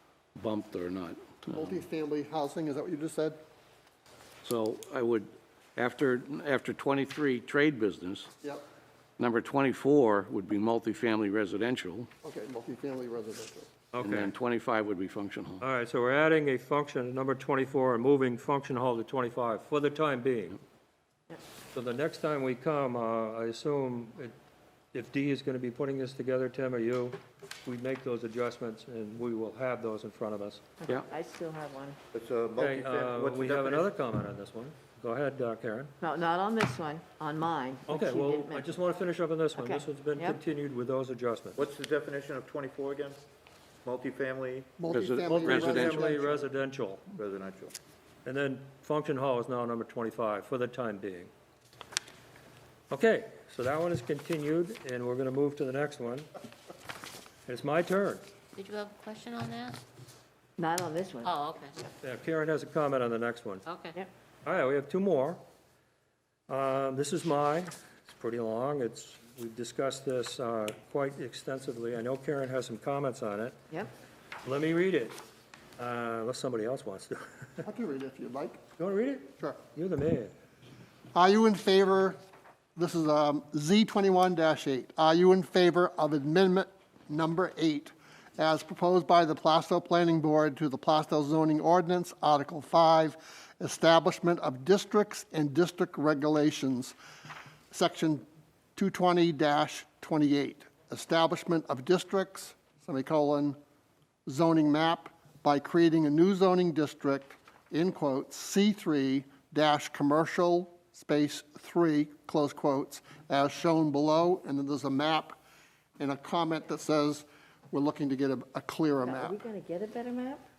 bumped or not. Multifamily housing, is that what you just said? So I would, after, after 23, trade business, Yep. number 24 would be multifamily residential, Okay, multifamily residential. and Okay, then 25 would be function hall. all right, so we're adding a function, number 24, and moving function hall to 25 for the time being. So the next time we come, uh, I assume it- if D is going to be putting this together, Tim or you, we make those adjustments and we will have those in front of us. Yeah. I still have one. It's a Okay, multifamily, uh, what's the we have definition? another comment on this one. Go ahead, uh, Karen. No, not on this one, on mine. which Okay, you well, didn't I mention. just want to finish up on this one. Okay, This one's been yep. continued with those adjustments. What's the definition of 24 again? Multifamily Resi- Multifamily Residential. Multifamily residential. residential. And then function hall is now number 25 for the time being. Okay, so that one is continued, and we're going to move to the next one. It's my turn. Did you have a question on that? Not on this one. Oh, okay, Yeah, Karen has a comment on the next one. okay. Yep. All right, we have two more. Um, This is mine. It's pretty long. It's, we've discussed this uh, quite extensively. I know Karen has some comments on it. Yep. Let me read it, uh, unless somebody else wants to. I can read it if you'd like. You want to read it? Sure. You're the man. Are you in favor, this is um, Z21-8, are you in favor of amendment number eight as proposed by the Plastow Planning Board to the Plastow zoning ordinance, Article 5, establishment of districts and district regulations, Section 220-28, establishment of districts, semicolon, zoning map by creating a new zoning district, in quotes, C3 dash commercial space 3, close quotes, as shown below, and then there's a map and a comment that says, we're looking to get a, a clearer Now, Are map. we going to get a better map?